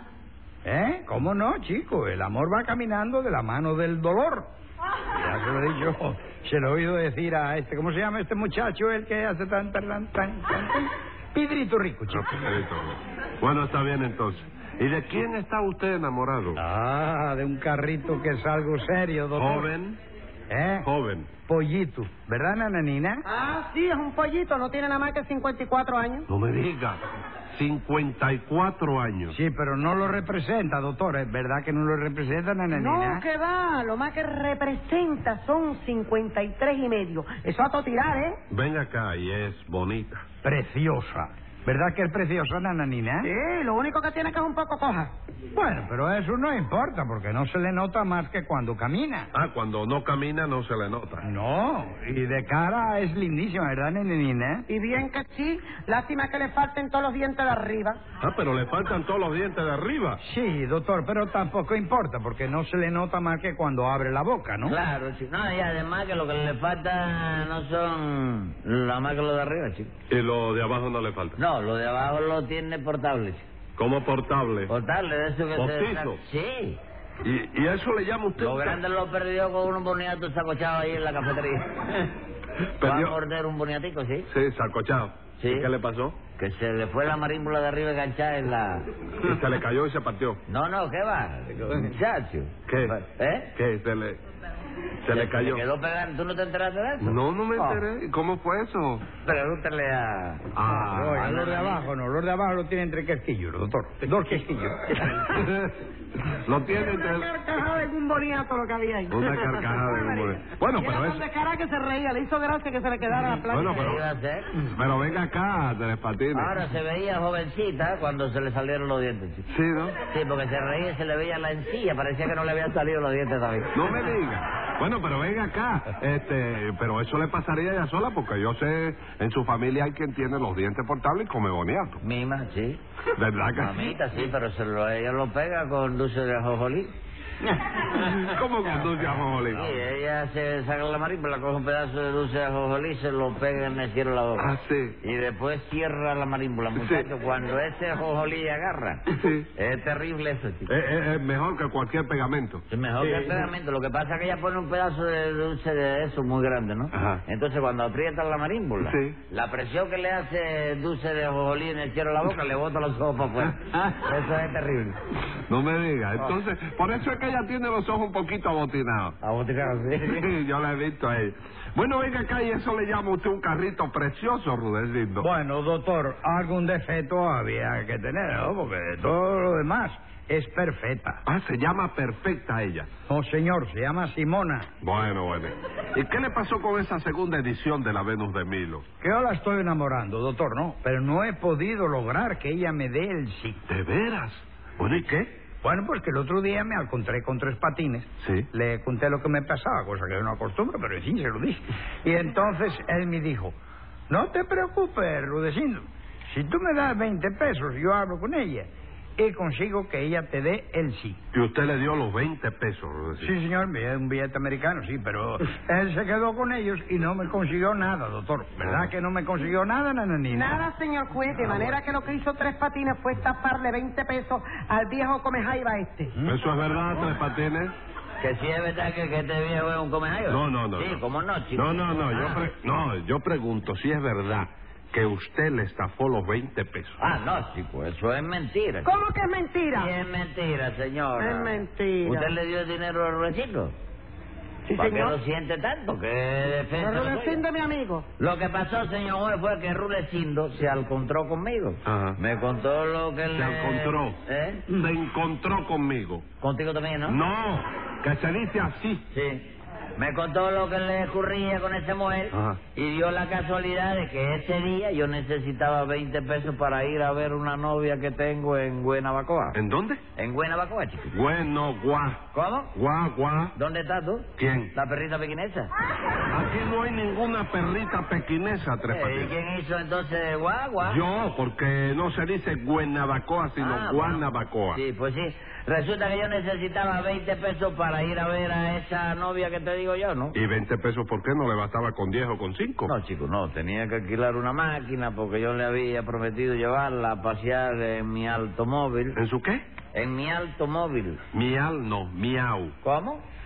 ¿Eh? ¿Cómo no, chico? El amor va caminando de la mano del dolor. Ya se lo he dicho, se lo he oído decir a este, ¿cómo se llama este muchacho? El que hace tan, tan, tan, tan, tan? Pidrito Rico, chico. Bueno, está bien entonces. ¿Y de quién está usted enamorado? Ah, de un carrito que es algo serio, doctor. Joven, ¿Eh? joven. Pollito. ¿Verdad, nananina? Ah, sí, es un pollito, no tiene nada más que 54 años. No me diga. 54 años. Sí, pero no lo representa, doctor. ¿Es verdad que no lo representa, nananina? No, que va. Lo más que representa son 53 y medio. Eso a todo tirar, ¿eh? Venga acá y es bonita. Preciosa. ¿Verdad que es preciosa, nananina? Sí, lo único que tiene que es un poco coja. Bueno, pero eso no importa, porque no se le nota más que cuando camina. Ah, cuando no camina no se le nota. No, y de cara es lindísima, ¿verdad, nananina? Y bien que sí. Lástima que le falten todos los dientes de arriba. Ah, pero le faltan todos los dientes de arriba. Sí, doctor, pero tampoco importa, porque no se le nota más que cuando abre la boca, ¿no? Claro, chico. No, y además que lo que le falta no son la más que lo de arriba, chico. Y lo de abajo no le falta. No, lo de abajo lo tiene portable, chico. Como portable. Oh. Portable, de eso que Postizo. se... Sí. ¿Y, y a eso le llama usted? Lo un ca- grande lo perdió con un boniato sacochado ahí en la cafetería. Va Perdió. a morder un boniatico, sí. Sí, sacochado. Sí. ¿Y qué le pasó? Que se le fue la marímbula de arriba enganchada en la... Y se le cayó y se partió. No, no, ¿qué va? Muchacho. ¿Qué? ¿Eh? ¿Qué? Se le, se le cayó. quedó pegando. ¿Tú no te enteraste de eso? No, no me Ah, enteré. ¿Cómo fue eso? Pregúntale a... Ah, Oye, los de abajo, no, los de abajo lo tiene entre casquillos, doctor. Dos casquillos. Lo tiene Una entre- carcajada de un boniato lo que había ahí. una carcajada de humor. Bueno, Y pero era es... Mm, tan de cara que se reía. Le hizo gracia que se le quedara la plata. Bueno, ¿Qué iba a pero... hacer? Pero venga acá, Tres Patines. Ahora se veía jovencita cuando se le salieron los dientes. chico. Sí, ¿no? Sí, porque se reía y se le veía la encilla. Parecía que no le habían salido los dientes todavía. No me diga. Bueno, pero venga acá. Este, pero eso le pasaría ya sola porque yo sé, en su familia hay quien tiene los dientes portables y come boniato. Mima, sí. ¿Verdad que sí? Mamita, sí, pero se lo, ella lo pega con dulce de ajojolí. ¿Cómo conduce a Jolín? Sí, eh. ella se saca la marímbula, coge un pedazo de dulce de ajojolí, se lo pega en el cielo de la boca. Ah, sí. Y después cierra la marímbula, muchacho. Cuando ese ajojolí agarra, Sí. es terrible eso, chico. Eh, eh, es mejor que cualquier pegamento. Es mejor que el pegamento. Lo que pasa es que ella pone un pedazo de dulce de eso muy grande, ¿no? Ajá. Entonces, cuando aprieta la marímbula, Sí. la presión que le hace el dulce de ajojolí en el cielo de la boca le bota los ojos para afuera. eso es terrible. No me diga. Entonces, por eso es que ella tiene los ojos un poquito abotinados. A vos te cagas, ¿sí? Yo la he visto a ella. Bueno, venga acá y eso le llama usted un carrito precioso, Rudecindo. Bueno, doctor, algún defecto había que tener, ¿no? Porque todo lo demás es perfecta. Ah, se llama perfecta ella. No, señor, se llama Simona. Bueno, bueno. ¿Y qué le pasó con esa segunda edición de la Venus de Milo? Que yo la estoy enamorando, doctor, ¿no? Pero no he podido lograr que ella me dé el sí. ¿De veras? Bueno, ¿y qué? Bueno, pues que el otro día me encontré con tres patines. Sí. Le conté lo que me pasaba, cosa que yo no acostumbro, pero en fin, se lo dije. Y entonces él me dijo, no te preocupes, Rudecindo. Si tú me das 20 pesos, yo hablo con ella y consigo que ella te dé el sí. Y usted le dio los 20 pesos, Sí, Rudecindo. señor, me dio un billete americano, sí, pero él se quedó con ellos y no me consiguió nada, doctor. ¿Verdad que no me consiguió nada, nananina? Nada, señor juez, Ah, de manera que lo que hizo Tres Patines fue estafarle 20 pesos al viejo Comejaiba este. ¿Eso es verdad, Tres Patines? Que si es verdad que, que este viejo es un comejayo. No, no, no. Sí, no. cómo no, chico. No, no, no. Yo, Ah. pre- no, yo pregunto si es verdad que usted le estafó los 20 pesos. Ah, no, chico, eso es mentira. ¿Cómo que es mentira? Sí, es mentira, señora. Es mentira. ¿Usted le dio el dinero al Rudecindo? Sí, ¿Para señor. qué lo siente tanto? ¿Qué defensa Pero le doy? defiende, mi amigo. Lo que pasó, señor juez, fue que Rudecindo se encontró conmigo. Ajá. Me contó lo que Se le... encontró. ¿Eh? Se encontró conmigo. ¿Contigo también, no? No, que se dice así. Sí. Me contó lo que le ocurría con esa mujer Ajá. y dio la casualidad de que ese día yo necesitaba 20 pesos para ir a ver una novia que tengo en Guenabacoa. ¿En dónde? En Guenabacoa, chico. Bueno, guá. ¿Cómo? Guá, guá. ¿Dónde estás tú? ¿Quién? La perrita pequinesa. Aquí no hay ninguna perrita pequinesa, Tres Eh, ¿Y Patines. quién hizo entonces guagua? Yo, porque no se dice Guenabacoa, sino Ah, bueno. Guanabacoa. Sí, pues sí. Resulta que yo necesitaba 20 pesos para ir a ver a esa novia que te digo yo, ¿no? ¿Y 20 pesos por qué no le bastaba con 10 o con 5? No, chico, no. Tenía que alquilar una máquina porque yo le había prometido llevarla a pasear en mi automóvil. ¿En su qué? En mi automóvil. Miau, no, miau. ¿Cómo?